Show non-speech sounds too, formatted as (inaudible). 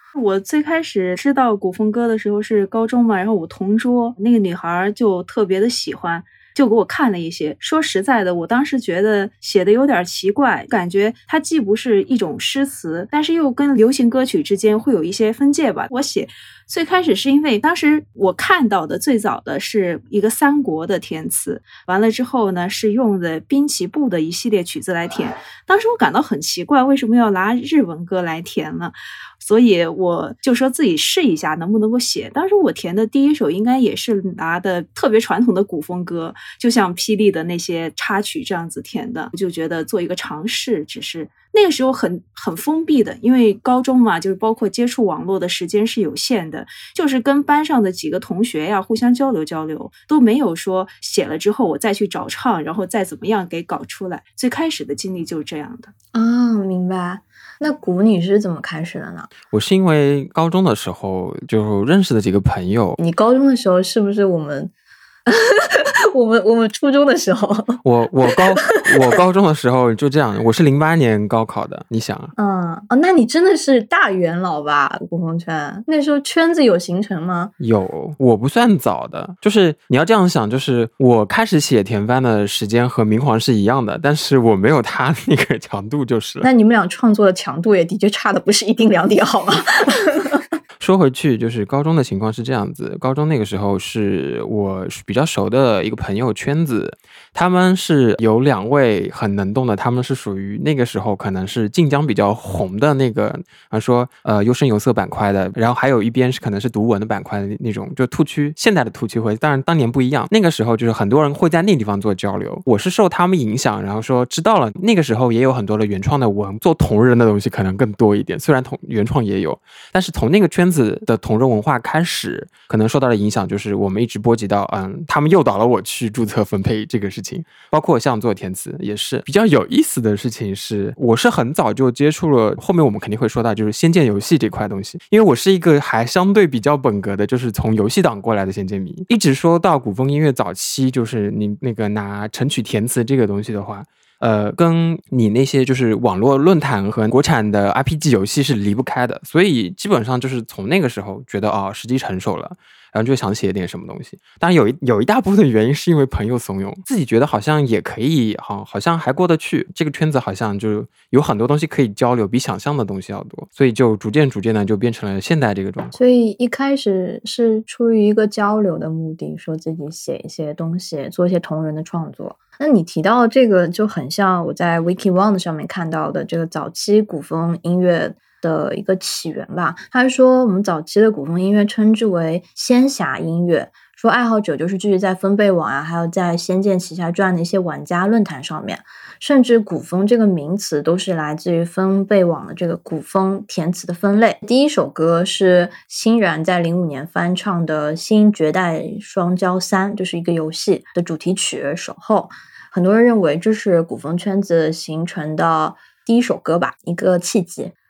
我最开始知道古风歌的时候是高中嘛，然后我同桌那个女孩就特别的喜欢。就给我看了一些，说实在的，我当时觉得写的有点奇怪，感觉它既不是一种诗词，但是又跟流行歌曲之间会有一些分界吧。我写最开始是因为当时我看到的最早的是一个三国的填词，完了之后呢是用的滨崎步的一系列曲子来填，当时我感到很奇怪，为什么要拿日文歌来填呢？所以我就说自己试一下能不能够写。当时我填的第一首应该也是拿的特别传统的古风歌，就像霹雳的那些插曲这样子填的，我就觉得做一个尝试，只是那个时候很很封闭的，因为高中嘛，就是包括接触网络的时间是有限的，就是跟班上的几个同学呀互相交流交流，都没有说写了之后我再去找唱，然后再怎么样给搞出来。最开始的经历就是这样的。啊，明白。那鼓你是怎么开始的呢？我是因为高中的时候就认识的几个朋友，你高中的时候是不是我们？我们我们初中的时候，我我高我高中的时候就这样，我是零八年高考的，你想啊，嗯哦，那你真的是大元老吧？古风圈那时候圈子有形成吗？有，我不算早的，就是你要这样想，就是我开始写田番的时间和明皇是一样的，但是我没有他那个 (laughs) 强度就是了。那你们俩创作的强度也的确差的不是一丁两点，好吗？(laughs) 说回去，就是高中的情况是这样子。高中那个时候是我比较熟的一个朋友圈子，他们是有两位很能动的，他们是属于那个时候可能是晋江比较红的那个，啊说呃优生优色板块的，然后还有一边是可能是读文的板块的那种，就兔区现代的兔区会，当然当年不一样。那个时候就是很多人会在那地方做交流，我是受他们影响，然后说知道了。那个时候也有很多的原创的文，做同人的东西可能更多一点，虽然同原创也有，但是从那个圈子。子的同人文化开始，可能受到的影响就是我们一直波及到，嗯，他们诱导了我去注册分配这个事情，包括像做填词也是比较有意思的事情。是我是很早就接触了，后面我们肯定会说到，就是仙剑游戏这块东西，因为我是一个还相对比较本格的，就是从游戏党过来的仙剑迷，一直说到古风音乐早期，就是你那个拿成曲填词这个东西的话。呃，跟你那些就是网络论坛和国产的 RPG 游戏是离不开的，所以基本上就是从那个时候觉得啊，时机成熟了，然后就想写点什么东西。当然有一有一大部分的原因是因为朋友怂恿，自己觉得好像也可以，好好像还过得去。这个圈子好像就有很多东西可以交流，比想象的东西要多，所以就逐渐逐渐的就变成了现在这个状态。所以一开始是出于一个交流的目的，说自己写一些东西，做一些同人的创作。那你提到这个就很像我在 Wiki One 上面看到的这个早期古风音乐的一个起源吧。他说我们早期的古风音乐称之为仙侠音乐。说爱好者就是聚集在分贝网啊，还有在《仙剑奇侠传》的一些玩家论坛上面，甚至古风这个名词都是来自于分贝网的这个古风填词的分类。第一首歌是欣然在零五年翻唱的《新绝代双骄三》，就是一个游戏的主题曲《守候》，很多人认为这是古风圈子形成的第一首歌吧，一个契机。